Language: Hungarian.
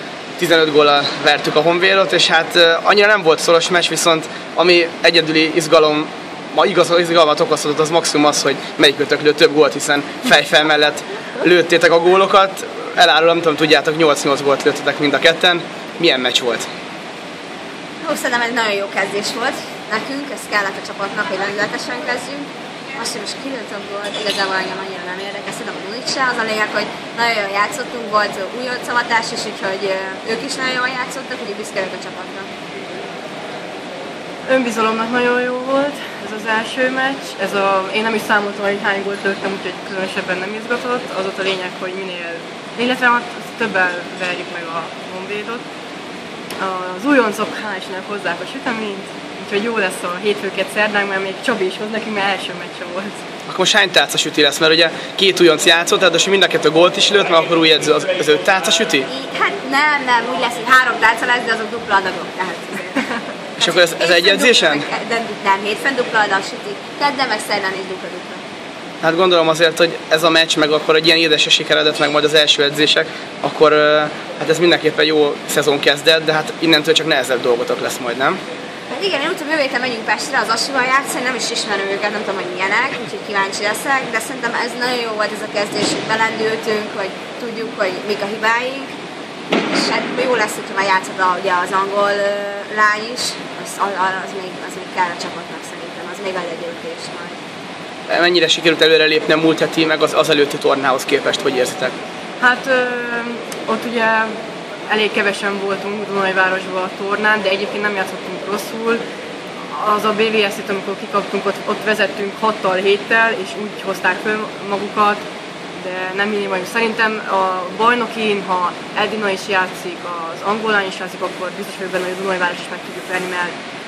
15 góllal vertük a Honvérot, és hát annyira nem volt szoros meccs, viszont ami egyedüli izgalom, ma igaz, izgalmat okozhatott, az maximum az, hogy melyik lőtt több gólt, hiszen fejfel mellett lőttétek a gólokat. Elárulom, nem tudom, tudjátok, 8-8 gólt lőttetek mind a ketten. Milyen meccs volt? Ó, szerintem egy nagyon jó kezdés volt nekünk, ez kellett a csapatnak, hogy lendületesen kezdjünk azt sem is kilőttem volt, igazából engem annyira nem érdekel, szerintem Nulit se. Az a lényeg, hogy nagyon jól játszottunk, volt új szavatás is, úgyhogy ők is nagyon jól játszottak, úgyhogy büszke a csapatnak. Önbizalomnak nagyon jó volt ez az első meccs. Ez a, én nem is számoltam, hogy hány gólt lőttem, úgyhogy különösebben nem izgatott. Az ott a lényeg, hogy minél, illetve hát többel verjük meg a Honvédot. Az újoncok hál' Istennek hozzák a süteményt, Úgyhogy jó lesz a hétfőket szerdán, mert még Csabi is hoz nekünk, mert első meccse volt. Akkor most hány tálca süti lesz? Mert ugye két újonc játszott, tehát most mind a kettő gólt is lőtt, mert akkor új edző az, az öt tálca süti? Hát nem, nem, úgy lesz, hogy három tálca lesz, de azok dupla adagok, tehát És akkor ez, ez egy edzésen? De nem, hétfőn dupla adag süti, kedden meg szerdán is dupla dupla. Hát gondolom azért, hogy ez a meccs, meg akkor egy ilyen édes sikeredet, meg majd az első edzések, akkor hát ez mindenképpen jó szezon kezdett, de hát innentől csak nehezebb dolgotok lesz majd, nem? Hát igen, én utána jövő héten megyünk Pestre az Asival játszani, nem is ismerem őket, nem tudom, hogy milyenek, úgyhogy kíváncsi leszek, de szerintem ez nagyon jó volt ez a kezdés, hogy belendültünk, hogy tudjuk, hogy mik a hibáink, és hát jó lesz, hogyha már játszhat a, ugye az angol lány is, az, az, még, az még kell a csapatnak szerintem, az még ad egy lépés majd. Mennyire sikerült előrelépni a múlt heti, meg az, az előtti tornához képest, hogy érzitek? Hát ö, ott ugye elég kevesen voltunk Dunajvárosban a tornán, de egyébként nem játszottunk rosszul. Az a BVS-t, amikor kikaptunk, ott, ott vezettünk 6-tal, 7-tel, és úgy hozták föl magukat, de nem mindig vagyunk. Szerintem a bajnokin, ha Edina is játszik, az angolán is játszik, akkor biztos vagyok benne, hogy a Dunajváros is meg tudjuk venni, mert